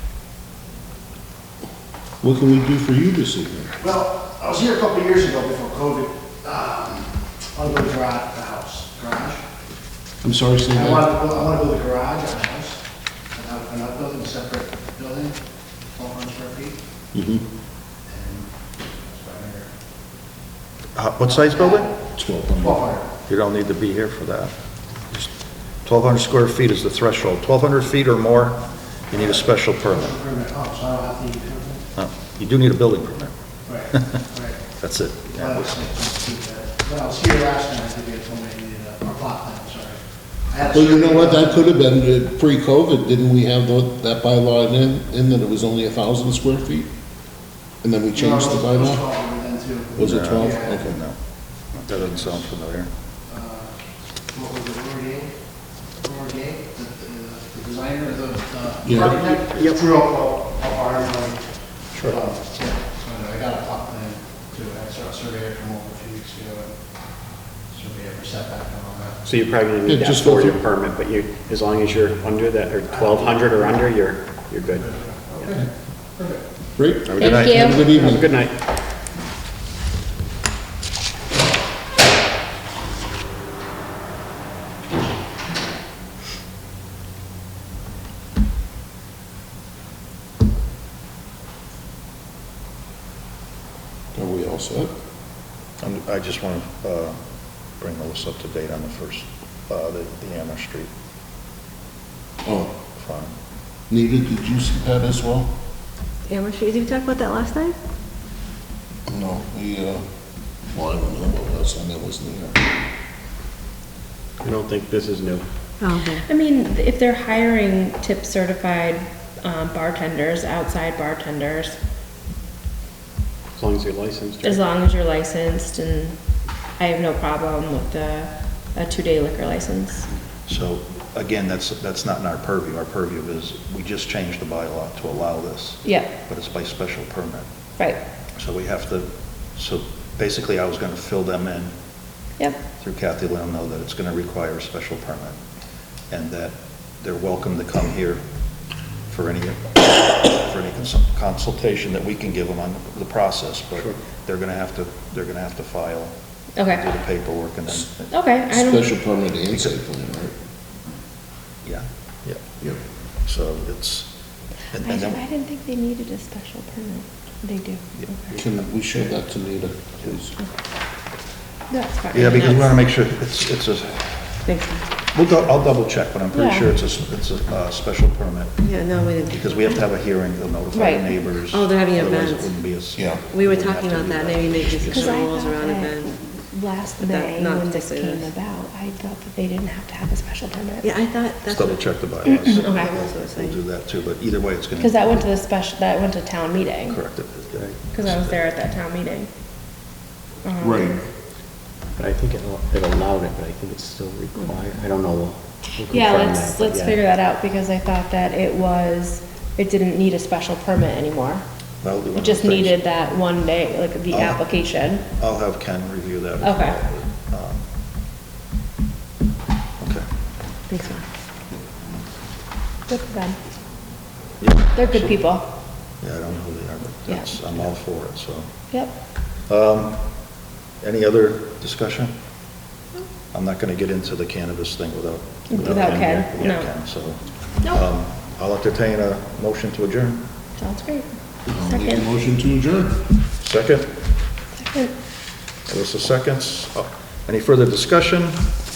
What can we do for you this evening? Well, I was here a couple of years ago before COVID, um, on the garage, the house, garage. I'm sorry, say I that. want to, I want to build a garage on a house, and not, and not building a separate building, twelve hundred square feet. Mhm. Uh, What size building? Twelve Twelve hundred. hundred, You don't need to be here for that. Twelve hundred square feet is the threshold. Twelve hundred feet or more, you need a special permit. permanent home, so I don't have to use it. No, You do need a building permit. Right, right. That's it. But Yeah, I we- was thinking, keep that. When I was here last time, I think they told me I needed a, or plot plan, sorry. I had a Well, you know survey what, done. that could have been, uh, pre-COVID, didn't we have tho- that bylaw in, in that it was only a thousand square feet? And then we No, it changed the was- it was bylaw? 12 then, too. Was it Yeah. twelve? Yeah. Okay. No, that doesn't sound familiar. uh, what was it, Laurier? Laurier, the, the- the designer, the, the Yeah. architect? Drew up a, a barn, like. Sure. uh, Yeah, so I got a plot plan too, I saw a surveyor come over a few weeks ago and surveyor for setback and all that. So you probably Yeah, need that just go for your through. permit, but you, as long as you're under that, or twelve hundred or under, you're, you're good. Okay, perfect. Great. a good Thank night. you. Have a good Have a evening. good night. Are we all set? I'm- I just want to bring Melissa up to date on the first, uh, the the Amherst Street Oh, farm. Nita, did you see that as well? Amherst Street, did we talk about that last night? No, we, uh, well, I don't know about last time, I wasn't here. I don't think this is new. Oh, okay. I mean, if they're hiring tip certified um, bartenders, outside bartenders, As long as you're licensed. as right? long as you're licensed, and I have no problem with the, a two-day liquor license. So again, that's, that's not in our purview. Our purview is, we just changed the bylaw to allow this. Yeah. But it's by special permit. Right, So we have to, so basically I was going to fill them in yep, through Kathy Leno that it's going to require a special permit and that they're welcome to come here for any, for any cons- consultation that we can give them on the process. But Sure. they're going to have to, they're going to have to file, do okay, the paperwork and then, okay, I don't, Special permit and site plan, right? yeah, yeah. Yep. So it's, and I and I then, didn't think they needed a special permit, they do. Yeah. Okay. Can we show that to Nita, please? That's fine. yeah, because we That's- want to make sure it's, it's a, Makes sense. we'll, dou- I'll double check, but I'm pretty Yeah. sure it's a, s- it's a uh, special permit. Yeah, no, we didn't. Because we have to have a hearing, they'll notify the Right. neighbors. Oh, they're having an Otherwise, event. it wouldn't be as. Yeah. We were we'd have talking to about do that, maybe making Because some I rules thought around that events. Last But that- May, not when this this came is. about, I thought that they didn't have to have a special permit. Yeah, I thought that's. Let's double check the that's bylaws. what I Okay. was gonna say. We'll do that too, but either way, it's gonna. Because that went to the special, that went to town meeting. Correct it. Because I was there at that town meeting. Um, But I think it al- it allowed it, but I think it's still required. I don't know. We'll- we'll Yeah, confirm let's, that, but let's yeah. figure that out, because I thought that it was, it didn't need a special permit anymore. That'll be one It of just the things. needed that one day, like the Oh. application. I'll have Ken review that. as Okay. well. Um, Okay. Thanks, Mark. Good for them. Yeah. They're good people. Yeah, I don't know who they are, but Yeah. that's, I'm all for it, so. Yep. Um, Any other discussion? I'm not going to get into the cannabis thing without. Without Ken, Without no. Ken, so. Nope. um, I'll entertain a motion to adjourn. Sounds great. I'll make a Second, motion to adjourn. Second? second. Alyssa Oh, seconds. Any further discussion?